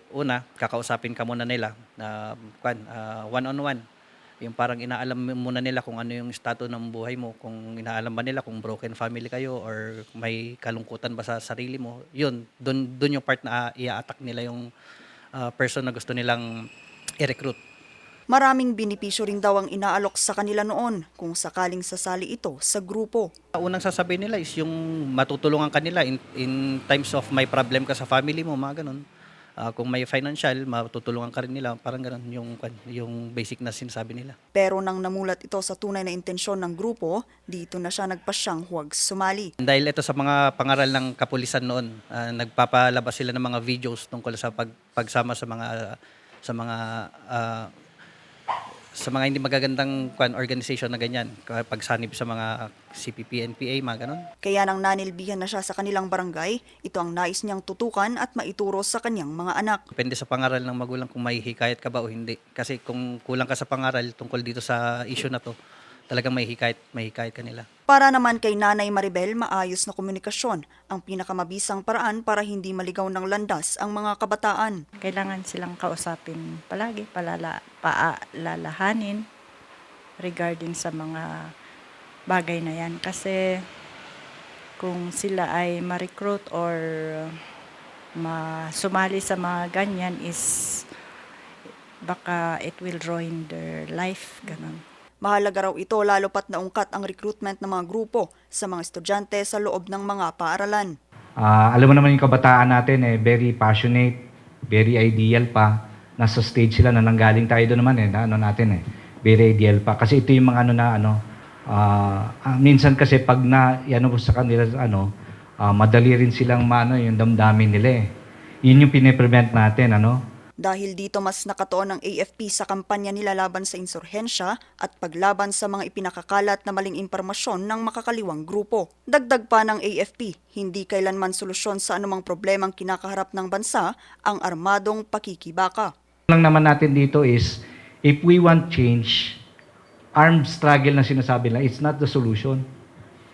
una, kakausapin ka muna nila kwan, ah, one-on-one. Yung parang inaalam muna nila kung ano yung estado ng buhay mo, kung inaalam ba nila kung broken family kayo or may kalungkutan ba sa sarili mo. Yun, dun, dun yung part na ah, i-attack nila yung ah, person na gusto nilang i-recruit. Maraming binipisyo rin daw ang inaalok sa kanila noon kung sakaling sasali ito sa grupo. Unang sasabihin nila is yung matutulungan kanila in, in times of may problem ka sa family mo, mga ganun. Ah, kung may financial, matutulungan ka rin nila. Parang ganun yung, yung basic na sinasabi nila. Pero nang namulat ito sa tunay na intensyon ng grupo, dito na siya nagpasyang huwag sumali. Dahil ito sa mga pangaral ng kapulisan noon, ah, nagpapalabas sila ng mga videos tungkol sa pag, pagsama sa mga sa mga ah, sa mga hindi magagandang kwan organization na ganyan, pagsanib sa mga CPP, NPA, mga ganun. Kaya nang nanilbihan na siya sa kanilang barangay, ito ang nais niyang tutukan at maituro sa kanyang mga anak. Depende sa pangaral ng magulang kung may hikayat ka ba o hindi. Kasi kung kulang ka sa pangaral tungkol dito sa issue na to, talagang may hikayat, may hikayat ka nila. Para naman kay Nanay Maribel, maayos na komunikasyon ang pinakamabisang paraan para hindi maligaw ng landas ang mga kabataan. kailangan silang kausapin palagi, palala, paalalahanin regarding sa mga bagay na yan. Kasi kung sila ay ma-recruit or masumali sa mga ganyan is baka it will ruin their life, ganun. Mahalaga raw ito lalo pat naungkat ang recruitment ng mga grupo sa mga estudyante sa loob ng mga paaralan. Ah, alam mo naman yung kabataan natin eh, very passionate, very ideal pa. Nasa stage sila na nanggaling tayo doon naman eh, na ano natin eh, very ideal pa. Kasi ito yung mga ano na ano, ah, minsan kasi pag na, yan mo sa kanila ano, ah, madali rin silang maano yung damdamin nila eh. Yun yung piniprevent natin, ano. Dahil dito mas nakatuon ang AFP sa kampanya nila laban sa insurhensya at paglaban sa mga ipinakakalat na maling impormasyon ng makakaliwang grupo. Dagdag pa ng AFP, hindi kailanman solusyon sa anumang problemang kinakaharap ng bansa ang armadong pakikibaka. lang naman natin dito is, if we want change, armed struggle na sinasabi nila, it's not the solution.